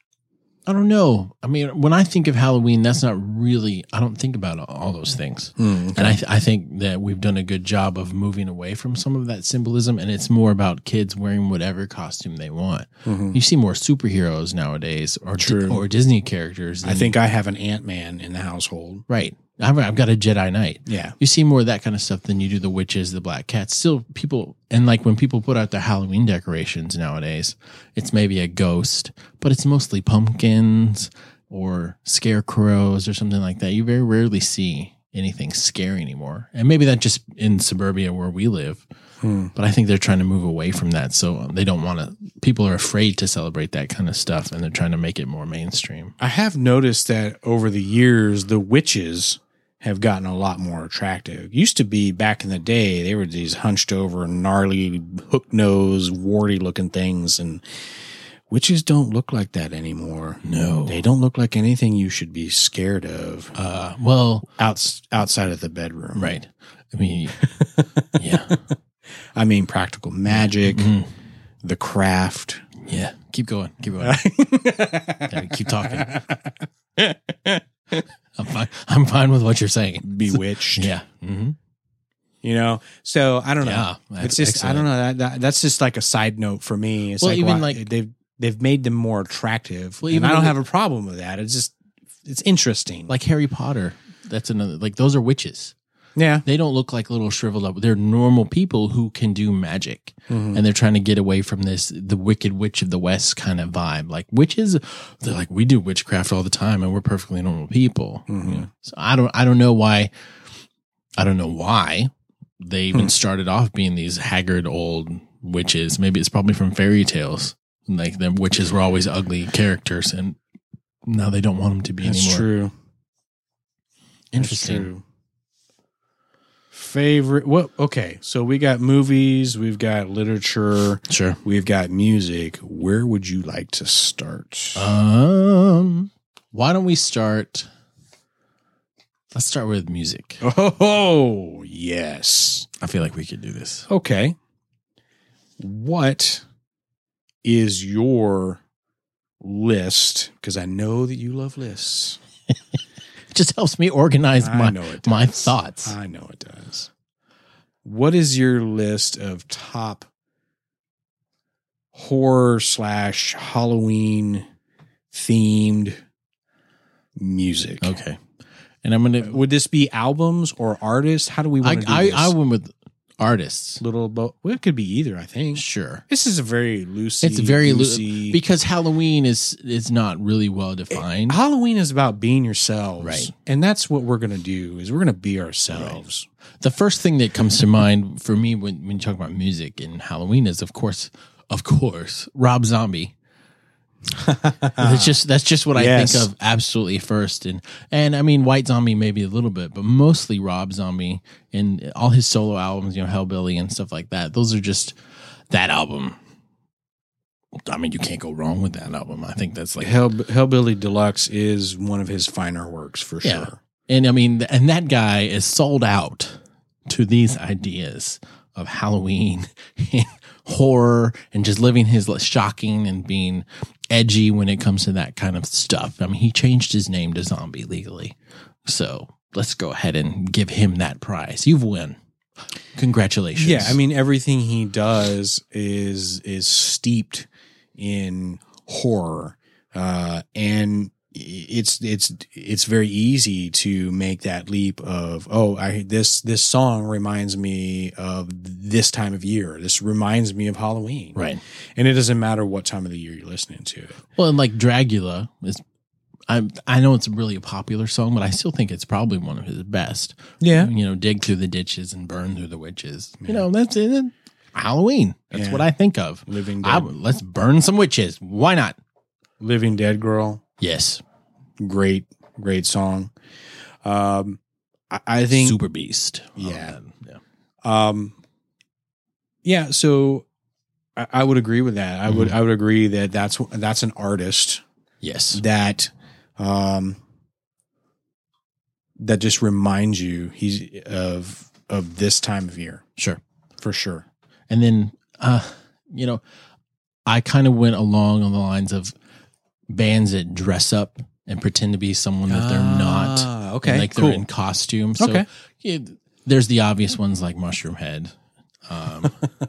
I don't know. I mean, when I think of Halloween, that's not really, I don't think about all those things. And I, th- I think that we've done a good job of moving away from some of that symbolism, and it's more about kids wearing whatever costume they want. You see more superheroes nowadays, or Di- True. or Disney characters. I than- think I have an Ant Man in the household. right. I've, I've got a Jedi Knight. Yeah. you see more of that kind of stuff than you do the witches, the black cats. Still, people and like when people put out their Halloween decorations nowadays, it's maybe a ghost, but it's mostly pumpkins or scarecrows or something like that. You very rarely see anything scary anymore, and maybe that just in suburbia where we live. Hmm. But I think they're trying to move away from that, so they don't want to. People are afraid to celebrate that kind of stuff, and they're trying to make it more mainstream. I have noticed that over the years, the witches have gotten a lot more attractive. Used to be back in the day, they were these hunched over, gnarly, hook nosed, warty looking things. And witches don't look like that anymore. No. They don't look like anything you should be scared of Uh, well, outs- outside of the bedroom. right. I mean, yeah. I mean, practical magic, Mhm. the craft. Yeah. Keep going. Keep going. Yeah, keep talking. I'm fine. I'm fine with what you're saying. Bewitched. Yeah. Mm-hmm. You know, so I don't know. Yeah. that's it's just I excellent. don't know that, that that's just like a side note for me. It's Well, like, even why- like- they've they've made them more attractive, Well, and even I don't with- have a problem with that. It's just it's interesting. Like Harry Potter. That's another. Like those are witches. yeah, They don't look like little shriveled up. They're normal people who can do magic, Mhm. and they're trying to get away from this the Wicked Witch of the West kind of vibe. Like witches, they're like we do witchcraft all the time, and we're perfectly normal people. Mhm. Yeah. So I don't. I don't know why. I don't know why they even Hmm. started off being these haggard old witches. Maybe it's probably from fairy tales. Like the witches were always ugly characters, and now they don't want them to be that's anymore. true. That's Interesting. true. Favorite? What? Okay, so we got movies, we've got literature, Sure. we've got music. Where would you like to start? Uh, Um, why don't we start? Let's start with music. oh yes. I feel like we could do this. Okay. What is your list? Because I know that you love lists. It just helps me organize I my know it. my does. thoughts. I know it does. What is your list of top horror slash Halloween themed music? okay. And I'm gonna. Would this be albums or artists? How do we want I to do I, this? I went with artists. little, bo- well, it could be either. I think Sure. this is a very loosey. It's very loo- loosey. because Halloween is is not really well defined. Halloween is about being yourselves, Right. And that's what we're gonna do is we're gonna be ourselves. the first thing that comes to mind for me when, when you talk about music and Halloween is, of course, of course, Rob Zombie. that's just that's just what Yes. I think of absolutely first, and and I mean White Zombie maybe a little bit, but mostly Rob Zombie and all his solo albums, you know, Hellbilly and stuff like that. Those are just that album. I mean, you can't go wrong with that album. I think that's like Hell, Hellbilly Deluxe is one of his finer works for Yeah. sure. And I mean, and that guy is sold out to these ideas of Halloween and horror and just living his li- shocking and being edgy when it comes to that kind of stuff. I mean, he changed his name to Zombie legally. So let's go ahead and give him that prize. You've won. Congratulations. Yeah, I mean everything he does is is steeped in horror, uh, and it's it's it's very easy to make that leap of oh I this this song reminds me of this time of year. This reminds me of Halloween, right. And it doesn't matter what time of the year you're listening to it. Well, and like Dracula is. I, I know it's really a popular song, but I still think it's probably one of his best. Yeah, you know, dig through the ditches and burn through the witches. Yeah. You know, that's it. Halloween. That's Yeah. what I think of. Living I, Dead, would- let's burn some witches. Why not? Living Dead Girl, Yes. great great song. Um, I, I think Super Beast. All Yeah. that. yeah. Um, yeah, so I, I would agree with that. I would Mm-hmm. I would agree that that's that's an artist Yes. that um that just reminds you he's of of this time of year Sure. for sure. And then, uh, you know, I kind of went along on the lines of bands that dress up and pretend to be someone that they're not. Ah, okay, like cool. they're in costume. So Okay. yeah, there's the obvious ones like Mushroom Head. Um,